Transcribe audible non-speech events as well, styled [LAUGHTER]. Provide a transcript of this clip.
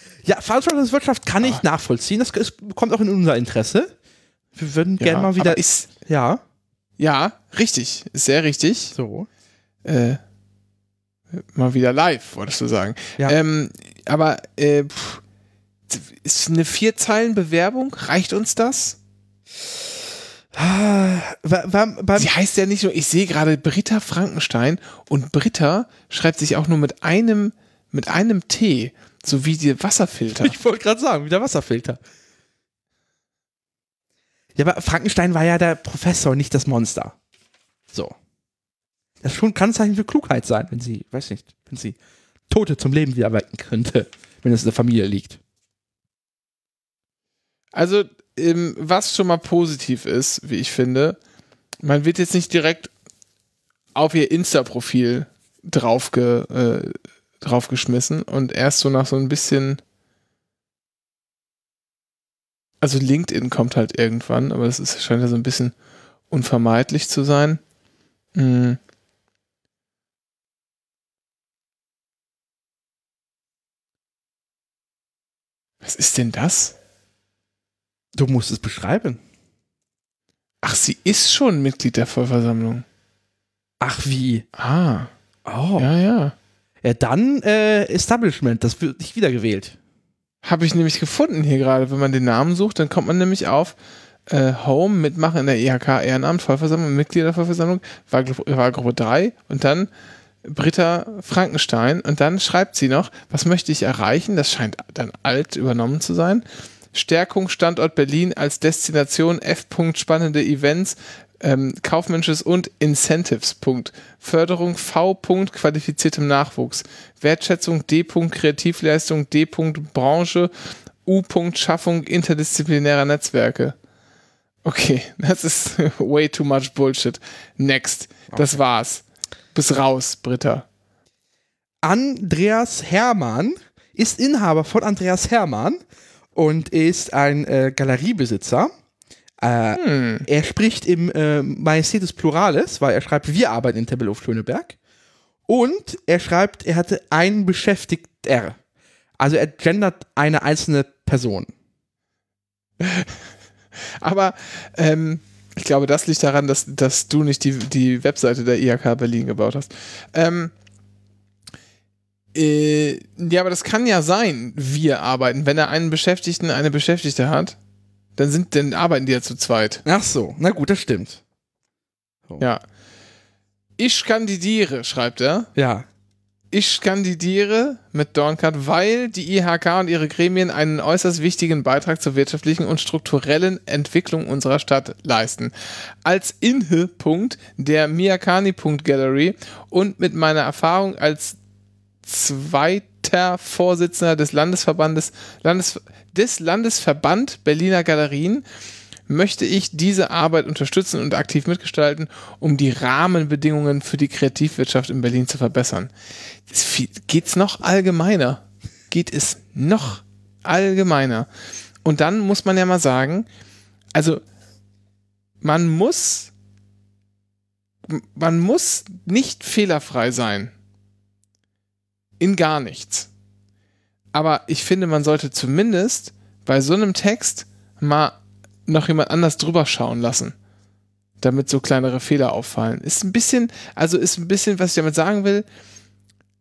Ja, Veranstaltungswirtschaft kann ich nachvollziehen. Das, das kommt auch in unser Interesse. Wir würden gerne mal wieder. Ist, ja, ja, richtig. Ist sehr richtig. so. Äh, mal wieder live, wolltest du sagen. Ja. Ähm, aber äh, pff, ist eine vier Zeilen Bewerbung? Reicht uns das? Beim, Sie heißt ja nicht nur, ich sehe gerade Britta Frankenstein und Britta schreibt sich auch nur mit einem, mit einem T, so wie die Wasserfilter. ich wollte gerade sagen, wieder Wasserfilter. Ja, aber Frankenstein war ja der Professor, nicht das Monster. So. Das schon kann ein Zeichen für Klugheit sein, wenn sie, weiß nicht, wenn sie Tote zum Leben wieder erwecken könnte, wenn es in der Familie liegt. Also, ähm, was schon mal positiv ist, wie ich finde, man wird jetzt nicht direkt auf ihr Insta-Profil draufge, äh, draufgeschmissen und erst so nach so ein bisschen. Also LinkedIn kommt halt irgendwann, aber das ist, scheint ja so ein bisschen unvermeidlich zu sein. Hm. Was ist denn das? Du musst es beschreiben. Ach, sie ist schon Mitglied der Vollversammlung. Ach wie? Ah, Oh. ja, ja. Ja, dann äh, Establishment, das wird nicht wiedergewählt. Habe ich nämlich gefunden hier gerade. Wenn man den Namen sucht, dann kommt man nämlich auf äh, Home, Mitmachen in der IHK Ehrenamt, Vollversammlung, Mitglied der Vollversammlung, Wahlgruppe, Wahlgruppe 3 und dann Britta Frankenstein und dann schreibt sie noch, was möchte ich erreichen? Das scheint dann alt übernommen zu sein. Stärkung Standort Berlin als Destination, F. -Punkt, spannende Events, ähm, kaufmännisches und Incentives. Punkt. Förderung V. -Punkt, qualifiziertem Nachwuchs. Wertschätzung D. -Punkt, Kreativleistung D. -Punkt, Branche U. -Punkt, Schaffung interdisziplinärer Netzwerke. Okay, [LAUGHS] das ist [LAUGHS] way too much Bullshit. Next. Das war's. Bis raus, Britta. Andreas Hermann ist Inhaber von Andreas Hermann und ist ein äh, Galeriebesitzer. Äh, Hm. Er spricht im äh, Majestätis Pluralis, weil er schreibt, wir arbeiten in Tempelhof Schöneberg. Und er schreibt, er hatte einen Beschäftigter. Also er gendert eine einzelne Person. [LAUGHS] Aber ähm, ich glaube, das liegt daran, dass, dass du nicht die, die Webseite der IHK Berlin gebaut hast. Ähm, äh, ja, aber das kann ja sein, wir arbeiten. Wenn er einen Beschäftigten, eine Beschäftigte hat, dann sind, dann arbeiten die ja zu zweit. Ach so, na gut, das stimmt. Ja. Ich kandidiere, schreibt er. Ja. Ich kandidiere mit Dornkat, weil die IHK und ihre Gremien einen äußerst wichtigen Beitrag zur wirtschaftlichen und strukturellen Entwicklung unserer Stadt leisten. Als Inhe-Punkt der Miyakani-Punkt-Gallery und mit meiner Erfahrung als zweiter Vorsitzender des Landesverbandes Landes, des Landesverband Berliner Galerien möchte ich diese Arbeit unterstützen und aktiv mitgestalten, um die Rahmenbedingungen für die Kreativwirtschaft in Berlin zu verbessern. Es viel- Geht's noch allgemeiner? Geht es noch allgemeiner? Und dann muss man ja mal sagen, also man muss man muss nicht fehlerfrei sein. In gar nichts. Aber ich finde, man sollte zumindest bei so einem Text mal noch jemand anders drüber schauen lassen. Damit so kleinere Fehler auffallen. Ist ein bisschen, also ist ein bisschen, was ich damit sagen will,